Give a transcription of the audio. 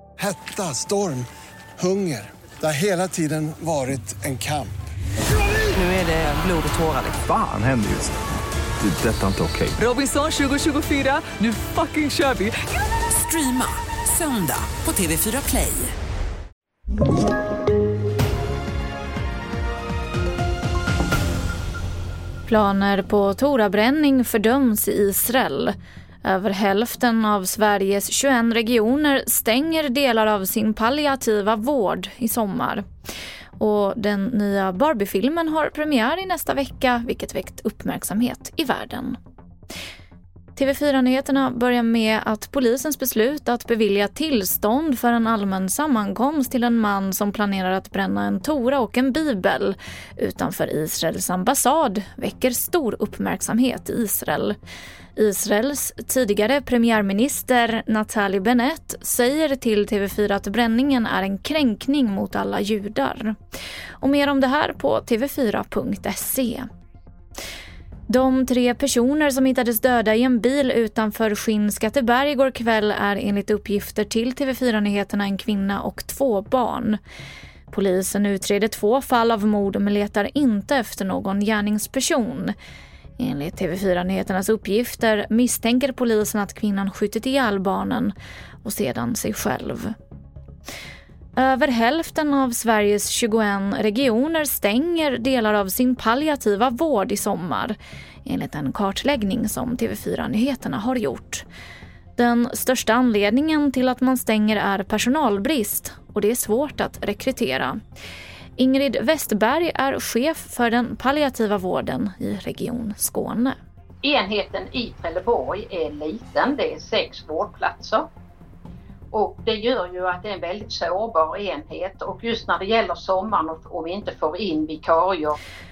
Hetta, storm, hunger. Det har hela tiden varit en kamp. Nu är det blod och tårar. Fan händer just nu. Det. är Detta är inte okej. Robinson 2024, nu fucking kör vi! Streama söndag på TV4 Play. Planer på Torabränning fördöms i Israel. Över hälften av Sveriges 21 regioner stänger delar av sin palliativa vård i sommar. Och den nya Barbie-filmen har premiär i nästa vecka vilket väckt uppmärksamhet i världen. TV4-nyheterna börjar med att polisens beslut att bevilja tillstånd för en allmän sammankomst till en man som planerar att bränna en tora och en bibel utanför Israels ambassad väcker stor uppmärksamhet i Israel. Israels tidigare premiärminister Naftali Bennett säger till TV4 att bränningen är en kränkning mot alla judar. Och mer om det här på tv4.se. De tre personer som hittades döda i en bil utanför Skinnskatteberg igår kväll är enligt uppgifter till TV4 Nyheterna en kvinna och två barn. Polisen utreder två fall av mord men letar inte efter någon gärningsperson. Enligt TV4 Nyheternas uppgifter misstänker polisen att kvinnan skjutit ihjäl barnen och sedan sig själv. Över hälften av Sveriges 21 regioner stänger delar av sin palliativa vård i sommar enligt en kartläggning som TV4 Nyheterna har gjort. Den största anledningen till att man stänger är personalbrist och det är svårt att rekrytera. Ingrid Westberg är chef för den palliativa vården i Region Skåne. Enheten i Trelleborg är liten, det är sex vårdplatser. Och det gör ju att det är en väldigt sårbar enhet och just när det gäller sommaren och vi inte får in vikarier.